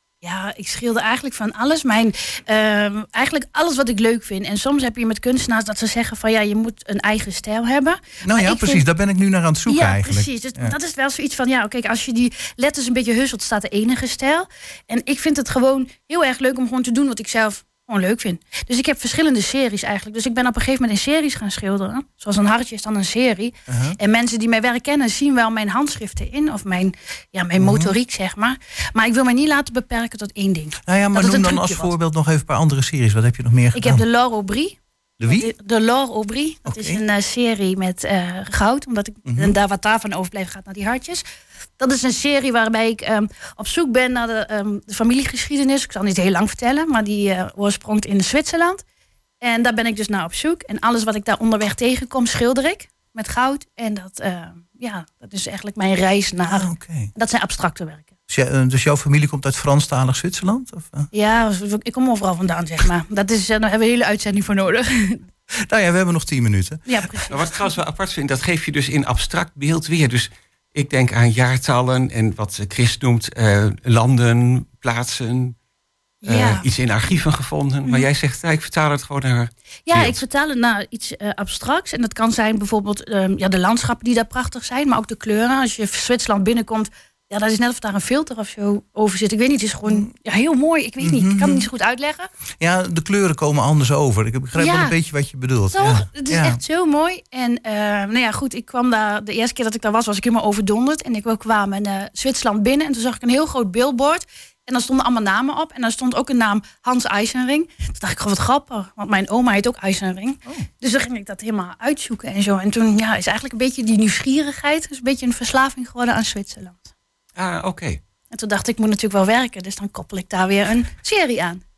Ja, ik schilder eigenlijk van alles. Mijn, ehm, eigenlijk alles wat ik leuk vind. En soms heb je met kunstenaars dat ze zeggen van ja, je moet een eigen stijl hebben. Nou ja, precies. vind- Daar ben ik nu naar aan het zoeken ja, eigenlijk. precies. Dus Ja. Dat is wel zoiets van, ja, kijk, als je die letters een beetje husselt, staat de enige stijl. En ik vind het gewoon heel erg leuk om gewoon te doen wat ik zelf gewoon leuk vind. Dus ik heb verschillende series eigenlijk. Dus ik ben op een gegeven moment in series gaan schilderen. Zoals een hartje is dan een serie. Uh-huh. En mensen die mij werk kennen zien wel mijn handschriften in. Of mijn, ja, mijn Mhm. motoriek, zeg maar. Maar ik wil mij niet laten beperken tot één ding. Nou ja, maar noem dan als voorbeeld nog even een paar andere series. Wat heb je nog meer Ik gedaan? heb de Laure Aubry. De wie? De Laure Aubry. Dat is een eh, serie met eh, goud. Omdat ik Mhm. en daar wat daarvan overblijft gaat naar die hartjes. Dat is een serie waarbij ik ehm, op zoek ben naar de, ehm, de familiegeschiedenis. Ik zal niet heel lang vertellen, maar die eh, oorsprongt in Zwitserland. En daar ben ik dus naar op zoek. En alles wat ik daar onderweg tegenkom, schilder ik met goud. En dat, eh, ja, dat is eigenlijk mijn reis naar. Ah, Oké. Dat zijn abstracte werken. Dus, jij- eh, dus jouw familie komt uit Franstalig Zwitserland? Of, eh? Ja, ik kom overal vandaan, zeg maar. Dat is, daar hebben we een hele uitzending voor nodig. Nou ja, we hebben nog tien minuten. ja, precies. Nou, wat ik trouwens wel apart vind, dat geef je dus in abstract beeld weer. Dus ik denk aan jaartallen en wat Chris noemt eh, landen, plaatsen, eh, Ja. iets in archieven gevonden. Maar jij zegt, ik vertaal het gewoon naar... Ja, beeld. ik vertaal het naar iets eh, abstracts. En dat kan zijn bijvoorbeeld ehm, ja, de landschappen die daar prachtig zijn, maar ook de kleuren. Als je Zwitserland binnenkomt, ja, dat is net of daar een filter of zo over zit. Ik weet niet, het is gewoon ja, heel mooi. Ik weet niet, ik kan het niet zo goed uitleggen. Ja, de kleuren komen anders over. Ik begrijp wel een beetje wat je bedoelt. Toch? Ja. Het is echt zo mooi. En eh, nou ja, goed, ik kwam daar, de eerste keer dat ik daar was, was ik helemaal overdonderd. En ik kwam in eh, Zwitserland binnen en toen zag ik een heel groot billboard. En daar stonden allemaal namen op. En daar stond ook een naam Hans Eisenring. Toen dacht ik, oh, wat grappig. Want mijn oma heet ook Eisenring. Dus dan ging ik dat helemaal uitzoeken en zo. En toen ja, is eigenlijk een beetje die nieuwsgierigheid... is een beetje een verslaving geworden aan Zwitserland. Ah, oké. En toen dacht ik, ik moet natuurlijk wel werken. Dus dan koppel ik daar weer een serie aan.